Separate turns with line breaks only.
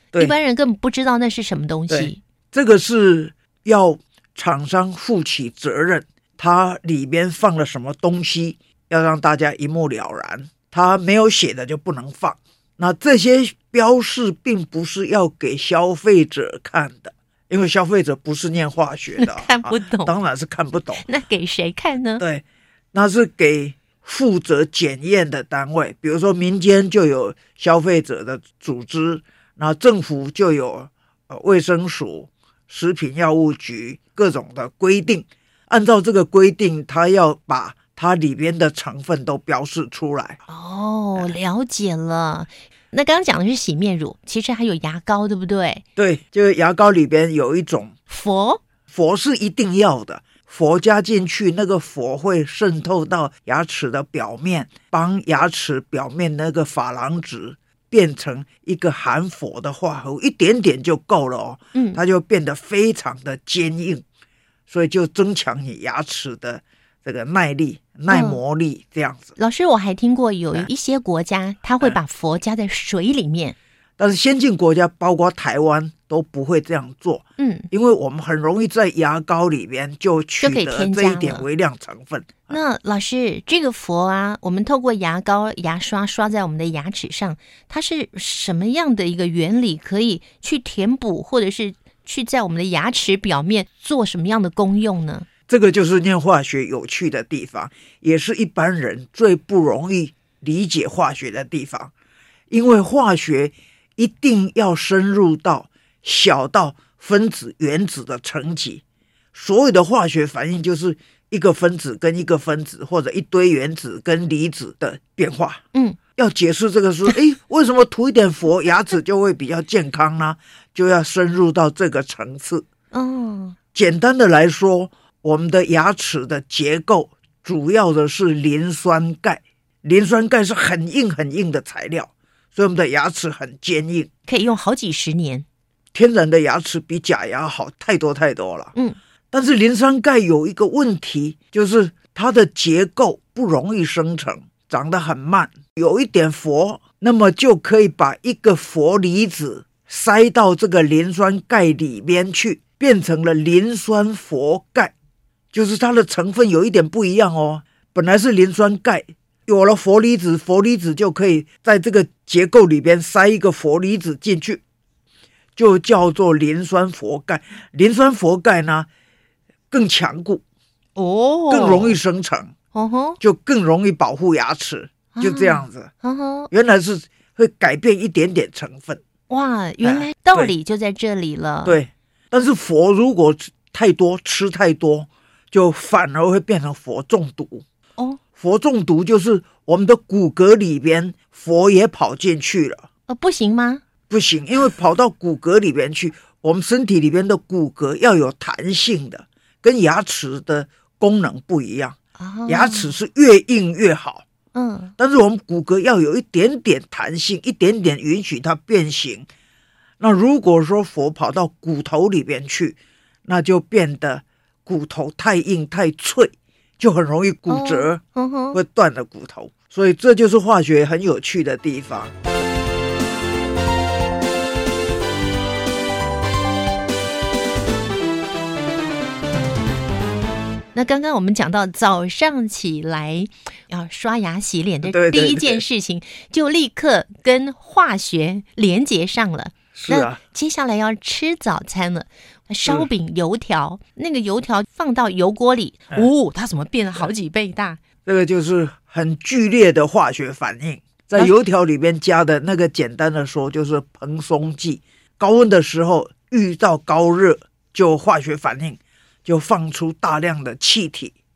一般人根本不知道那是什么东西。
这个是要厂商负起责任，它里边放了什么东西，要让大家一目了然。它没有写的就不能放。那这些标示并不是要给消费者看的。因为消费者不是念化学的，
看不懂、啊，
当然是看不懂。
那给谁看呢？
对。那是给负责检验的单位，比如说民间就有消费者的组织，那政府就有呃卫生署、食品药物局各种的规定。按照这个规定，它要把它里边的成分都标示出来。
哦，了解了。那刚刚讲的是洗面乳，其实还有牙膏，对不对？
对，就是牙膏里边有一种
佛，
佛是一定要的。佛加进去，那个佛会渗透到牙齿的表面，帮牙齿表面那个珐琅质变成一个含佛的化合物，一点点就够了哦。嗯，它就变得非常的坚硬，所以就增强你牙齿的这个耐力、耐磨力这样子。
嗯、老师，我还听过有一些国家，他、嗯、会把佛加在水里面。嗯
但是先进国家，包括台湾，都不会这样做。嗯，因为我们很容易在牙膏里面就取得这一点微量成分。
那老师，这个佛啊，我们透过牙膏、牙刷刷在我们的牙齿上，它是什么样的一个原理，可以去填补，或者是去在我们的牙齿表面做什么样的功用呢？
这个就是念化学有趣的地方，也是一般人最不容易理解化学的地方，因为化学。一定要深入到小到分子、原子的层级，所有的化学反应就是一个分子跟一个分子，或者一堆原子跟离子的变化。嗯，要解释这个是，诶，为什么涂一点氟牙齿就会比较健康呢？就要深入到这个层次。哦，简单的来说，我们的牙齿的结构主要的是磷酸钙，磷酸钙是很硬很硬的材料。所以我们的牙齿很坚硬，
可以用好几十年。
天然的牙齿比假牙好太多太多了。嗯，但是磷酸钙有一个问题，就是它的结构不容易生成，长得很慢。有一点佛那么就可以把一个氟离子塞到这个磷酸钙里面去，变成了磷酸氟钙，就是它的成分有一点不一样哦。本来是磷酸钙，有了氟离子，氟离子就可以在这个结构里边塞一个氟离子进去，就叫做磷酸氟钙。磷酸氟钙呢更强固
哦，
更容易生成
哦吼，
就更容易保护牙齿，就这样子。
哦吼，
原来是会改变一点点成分。
哇，原来道理就在这里了。
哎对，但是佛如果太多吃太多，就反而会变成佛中毒。
哦，
佛中毒就是我们的骨骼里边佛也跑进去了。
呃，不行吗？
不行，因为跑到骨骼里边去，我们身体里边的骨骼要有弹性的，跟牙齿的功能不一样。
哦、
牙齿是越硬越好。
嗯，
但是我们骨骼要有一点点弹性，一点点允许它变形。那如果说佛跑到骨头里边去，那就变得骨头太硬太脆，就很容易骨折，
哦嗯、
会断了骨头。所以这就是化学很有趣的地方。
那刚刚我们讲到早上起来要刷牙洗脸的第一件事情，就立刻跟化学连接上了。
是啊，嗯
接下来要吃早餐了，烧饼、油条，那个油条放到油锅里，
哎
哦，它怎么变了好几倍大？
这个就是很剧烈的化学反应，在油条里面加的那个，简单的说就是蓬松剂。高温的时候遇到高热就化学反应。就放出大量的气体，